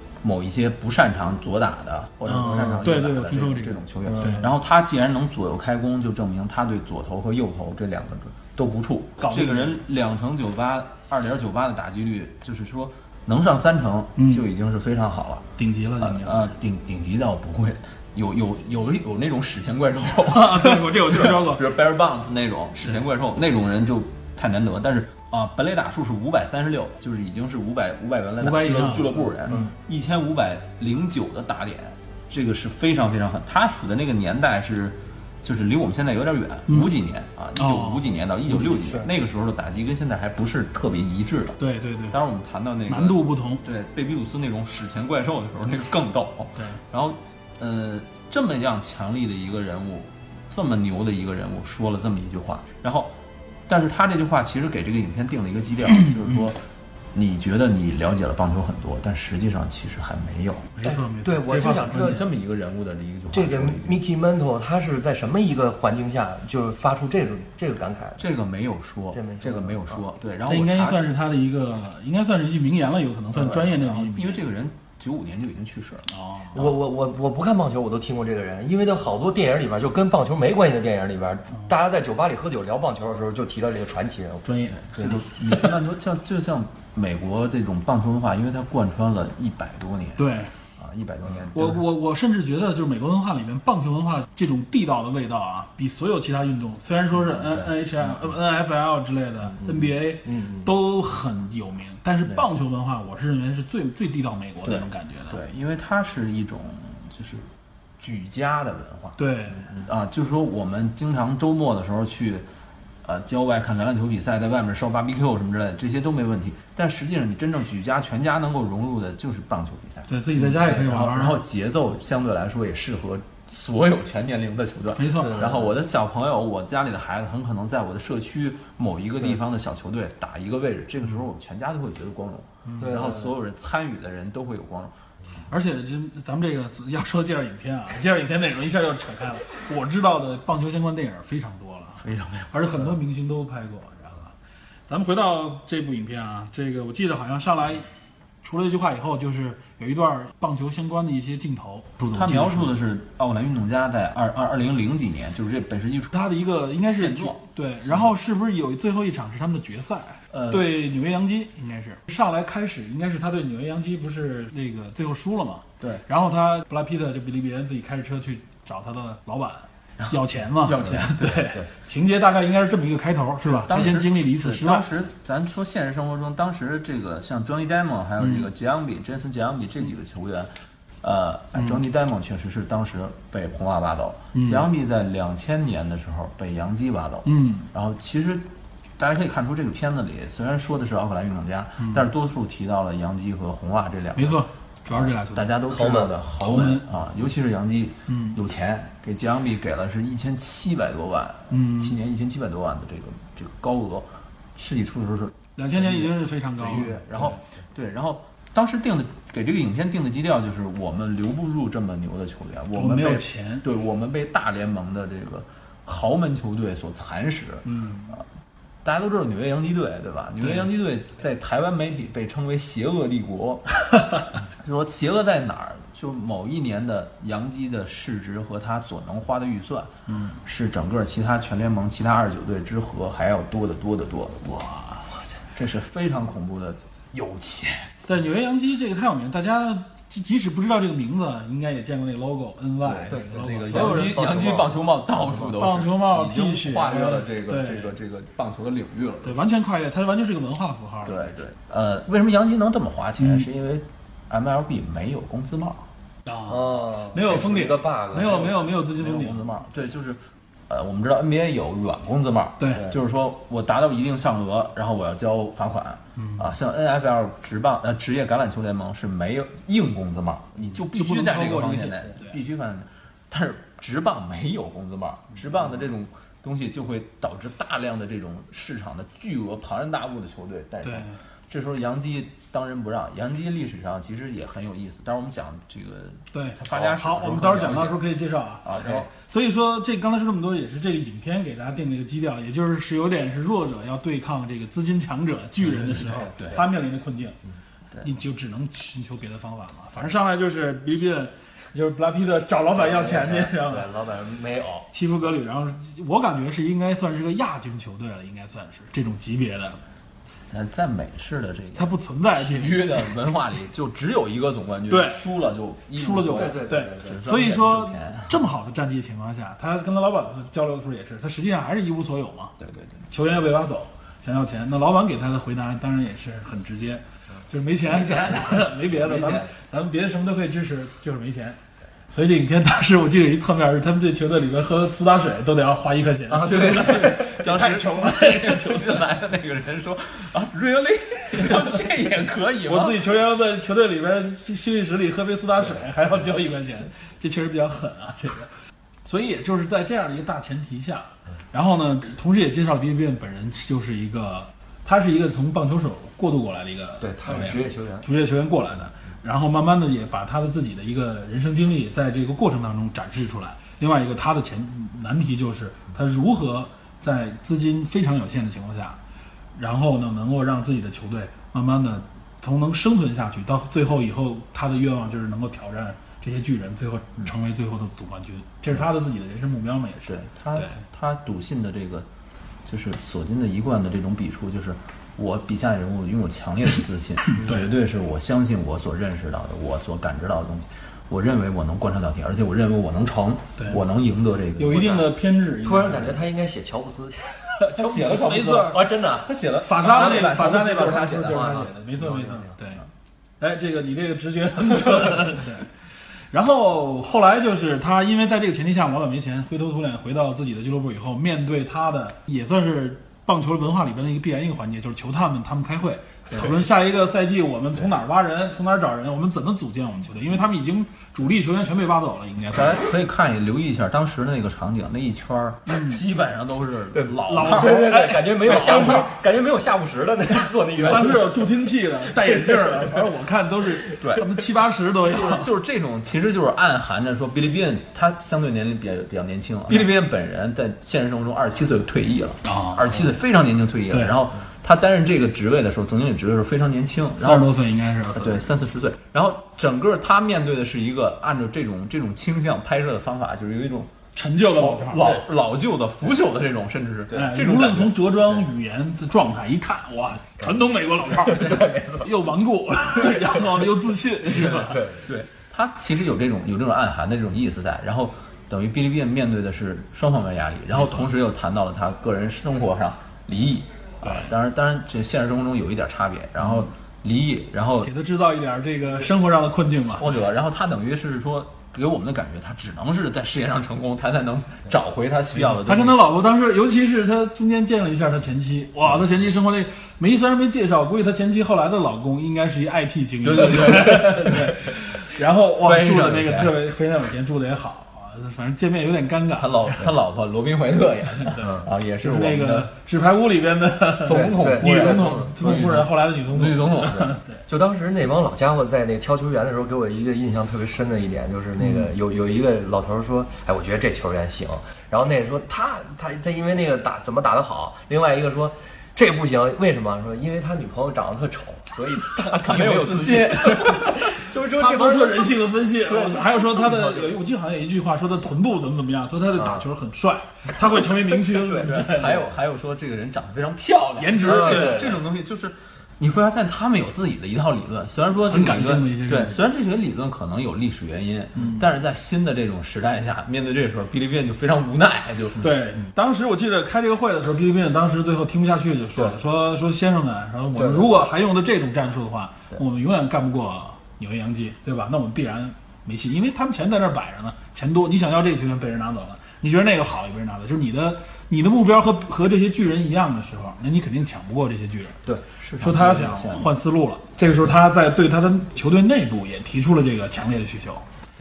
某一些不擅长左打的或者不擅嗯长右打的、对对我听说过这这个嗯种球员。对然后他既然能左右开弓，就证明他对左投和右投这两个都不怵搞。定这个人两成九八，二点九八的打击率，就是说能上三成嗯就已经是非常好了。顶级了，呃顶级了。呃，顶顶级倒不会，有有有有那种史前怪兽， 啊，对，我这我听说过比。如 Bear Bounce 那种史前怪兽，那种人就太难得。但是啊，本垒打数是五百三十六，就是已经是五百五百原来500以俱乐嗯上嗯俱乐部人，一千五百零九的打点，这个是非常非常狠。他处的那个年代是，就是离我们现在有点远，五几年啊，一九嗯哦五几年到一九六几是年，那个时候的打击跟现在还不是特别一致的。对对对，当然，我们谈到那个难度不同，对贝比鲁斯那种史前怪兽的时候，那个更逗。对，然后，呃，这么样强力的一个人物，这么牛的一个人物，说了这么一句话，然后，但是他这句话其实给这个影片定了一个基调，就是说，你觉得你了解了棒球很多，但实际上其实还没有。没错没错。对我这话就想很知道关键这么一个人物的一句话，这个说了一句 Mickey Mantle 他是在什么一个环境下就发出这种这个感慨？这个没有说这没说，啊这个没有说，对，然后这应我该查算是他的一个，应该算是一句名言了，有可能算专业内然后容。因为这个人九五年就已经去世了。哦，我我我我不看棒球，我都听过这个人，因为在好多电影里边，就跟棒球没关系的电影里边，嗯大家在酒吧里喝酒聊棒球的时候，就提到这个传奇人物。专业对，就你听到说像就像美国这种棒球文化，因为它贯穿了一百多年对。啊，一百多年。我就是我我甚至觉得，就是美国文化里面棒球文化这种地道的味道啊，比所有其他运动，虽然说是 N N H L、N 呃 F L 之类的 N B A，嗯都很有名，但是棒球文化，我是认为是最最地道美国的对那种感觉的。对，因为它是一种就是举家的文化对啊，就是说我们经常周末的时候去呃郊外看橄榄球比赛，在外面烧 BBQ 什么之类的，这些都没问题。但实际上，你真正举家全家能够融入的就是棒球比赛，对，自己在家也可以然玩后玩。然后节奏相对来说也适合所有全年龄的球队。没错，对然后我的小朋友，我家里的孩子很可能在我的社区某一个地方的小球队打一个位置，这个时候我们全家都会觉得光荣，对嗯然后对对所有人参与的人都会有光荣。而且这咱们这个要说介绍影片啊，介绍影片内容一下就扯开了。我知道的棒球相关电影非常多了，啊非常非常而且很多明星都拍过，知道吧？咱们回到这部影片啊，这个我记得好像上来除了这句话以后，就是有一段棒球相关的一些镜头，他描述的是奥克兰运动家在二二二零零几年，就是这本世纪初，他的一个应该是现状对，然后是不是有最后一场是他们的决赛？呃对纽约洋基应该是上来开始应该是他对纽约洋基不是那个最后输了嘛？对，然后他布拉皮特就比利别人自己开着车去找他的老板要钱嘛， 要钱。对，情节大概应该是这么一个开头，是吧？当他时先经历了一次对失败当，时咱说现实生活中，当时这个像 Johnny Damon 还有这个 Giambi、Jason Giambi 这几个球员，呃、j o h n n y Damon 确实是当时被红袜挖走、g i a m b i 在两千年的时候被洋基挖走，嗯，然后其实大家可以看出，这个片子里虽然说的是奥克兰运动家，但是多数提到了洋基和红袜这两个，没，错，主要是这俩球大队。家都知道的豪豪门门啊，尤其是洋基，嗯，有钱，给吉昂比给了是一千七百多万，嗯七年一千七百多万的这个这个高额，世纪初的时候是两千年已经是非常高违约了，，然后对，然后。当时定的给这个影片定的基调就是我们留不住这么牛的球员，我我们们没有被钱对我们被大联盟的这个豪门球队所蚕食，嗯，大家都知道纽约洋基队，对吧？纽约洋基队在台湾媒体被称为“邪恶帝 国”，就说邪恶在哪儿？就某一年的洋基的市值和他所能花的预算，嗯，是整个其他全联盟其他二十九队之和还要多得多得多。哇，哇塞，这是非常恐怖的有钱。对纽约洋基这个太有名，大家即即使不知道这个名字，应该也见过那 logo N Y 对那个所有洋人基棒球帽洋基棒球帽到处都是，棒球帽已经 T 恤跨越了这个对这个这个棒球的领域了。对完全跨越，它完全是个文化符号。啊对对，呃，为什么洋基能这么花钱？嗯是因为 MLB 没有工资帽。啊，哦，没有封顶这是一个 bug，没有没有没有资金没封有工顶资，帽，对，就是，呃，我们知道 NBA 有软工资帽，对就是说我达到一定上额，然后我要交罚款，嗯啊，像 NFL 职棒呃职业橄榄球联盟是没有硬工资帽，你就必就不须能在超这过这个个防线线内对，必须犯，但是职棒没有工资帽，嗯职棒的这种。东西就会导致大量的这种市场的巨额庞然大物的球队诞生对。这时候洋基当仁不让，洋基历史上其实也很有意思。待会儿我们讲这个对它发家史的时候好，我们到时候讲到了时解候可以介绍啊。啊，然后所以说，这刚才说这么多，也是这个影片给大家定了一个基调，也就是是有点是弱者要对抗这个资金强者巨人的时候，对对嗯他面临的困境，对你就只能寻求别的方法嘛。反正上来就是比比，就是布拉皮特找老板要钱去，知道吧？对，老板 没有，欺负格里，然后我感觉是应该算是个亚军球队了，应该算是这种级别的，在在美式的这它个不存在体育的文化里，就只有一个总冠军，对输了就一无输了就所谓对对对对对对所以说赚钱这么好的战绩情况下，他跟他老板交流的时候也是，他实际上还是一无所有嘛。对对对，球员要被挖走，想要钱，那老板给他的回答当然也是很直 接，就是没钱，没别的，没钱咱们咱们别的什么都可以支持，就是没钱。所以这影片当时我记得有一侧面是他们这球队里面喝苏打水都得要花一块钱 啊，对，当时太穷了，球进来的那个人说啊，really，这也可以吗？我自己球员在球队里边休息室里喝杯苏打水还要交一块钱，这确实比较狠啊，这个。所以也就是在这样的一个大前提下，然后呢，同时也介绍了 B B 本人就是一个，他是一个从棒球手过渡过来的一个对他教是练职业球员，职业球员过来的，然后慢慢的也把他的自己的一个人生经历在这个过程当中展示出来。另外一个他的前难题就是他如何在资金非常有限的情况下，然后呢能够让自己的球队慢慢的从能生存下去到最后以后他的愿望就是能够挑战这些巨人，最后嗯成为最后的总冠军，这是他的自己的人生目标嘛，也是对他对他笃信的这个，就是索金的一贯的这种笔触，就是我笔下人物拥有强烈的自信，对绝对是我相信我所认识到的，我所感知到的东西，我认为我能贯彻到底，而且我认为我能成对，我能赢得这个。有一定的偏执。突然感觉他应该写乔布斯去，他写了乔布斯没错啊，真的啊，他写了法沙那版，版，法沙那版版是他写写就是他的。写的，没错没错，对。哎，这个你这个直觉很准。 对。然后后来就是他，因为在这个前提下，老板没钱，灰头土脸回到自己的俱乐部以后，面对他的也算是棒球文化里边的一个必然一个环节，就是球探们他们开会讨论下一个赛季我们从哪儿挖人，从哪儿找人，我们怎么组建我们球队，因为他们已经主力球员全被挖走了，应该大算家可以看一留意一下当时的那个场景，那一圈儿基本上都是老嗯老老炮对对对，哎感觉没有下午，感觉没有下午时的那做那个当时员，有助听器的，戴眼镜的，反正我看都是对什么七八十都有。 就是这种，其实就是暗含着说，哔哩哔哩他相对年龄比较比较年轻啊。哔哩哔哩本人在现实生活中二十七岁退役了啊二十七岁非常年轻退役了。对然后他担任这个职位的时候，总经理职位的时候非常年轻，三然十后多岁应该是对三四十岁，然后整个他面对的是一个按照这种这种倾向拍摄的方法，就是有一种陈旧的老片儿老老旧的腐朽的这种，甚至是哎这啊无种论感觉从。着装、语言、状态一看，哇，传统美国老 炮儿，对，没错，又顽固， 然后呢又自信，是吧？对，对，它其实有这种有这种暗含的这种意思在，然后等于哔哩哔哩面对的是双方面压力，然后同时又谈到了他个人生活上离异，对啊，当然当然这现实生活中有一点差别，然后离异，然后给他制造一点这个生活上的困境吧。挫折，然后他等于是说给我们的感觉，他只能是在事业上成功，他才能找回他需要的他东西。跟他老婆当时，尤其是他中间见了一下他前妻，嗯哇，他前妻生活那没虽然没介绍，估计他前妻后来的老公应该是一 IT 精英，对对对 然后哇，非常住的有那个钱特别非常有钱，住的也好啊，反正见面有点尴他尬，老他老婆罗宾怀特演的啊，也是就我是那们个《的纸牌屋》里边的总统对嗯夫女人总统、总统夫人，后来的女总统，女总统。就当时那帮老家伙在那挑球员的时候，给我一个印象特别深的一点，就是那个有有一个老头儿说：“哎，我觉得这球员行。”然后那个说他他他因为那个打怎么打得好，另外一个说这不行，为什么？说因为他女朋友长得特丑，所以他他没有自信。 就是说他这不帮是人说人性的分析，还有说他的，有一我记得好像有一句话说他臀部怎么怎么样，说他的打球很帅，他会成为明星，啊 对还有还有说这个人长得非常漂亮，颜值这对种这种东西就是。你会发现他们有自己的一套理论，虽然说这个很感理论性的一些嗯理对，论虽然这些理论可能有历史原因，但是在新的这种时代下，面对这时候，哔哩哔哩就非常无奈，就嗯对，当时我记得开这个会的时候，毕斌当时最后听不下去就说了，说说先生们，然后我对们对如果还用的这种战术的话，我们永远干不过纽约洋基，对吧？那我们必然没戏，因为他们钱在那儿摆着呢，钱多，你想要这个球员被人拿走了，你觉得那个好也被人拿走，就是你的你的目标和和这些巨人一样的时候，那你肯定抢不过这些巨人。对说他想换思路了。这个时候，他在对他的球队内部也提出了这个强烈的需求。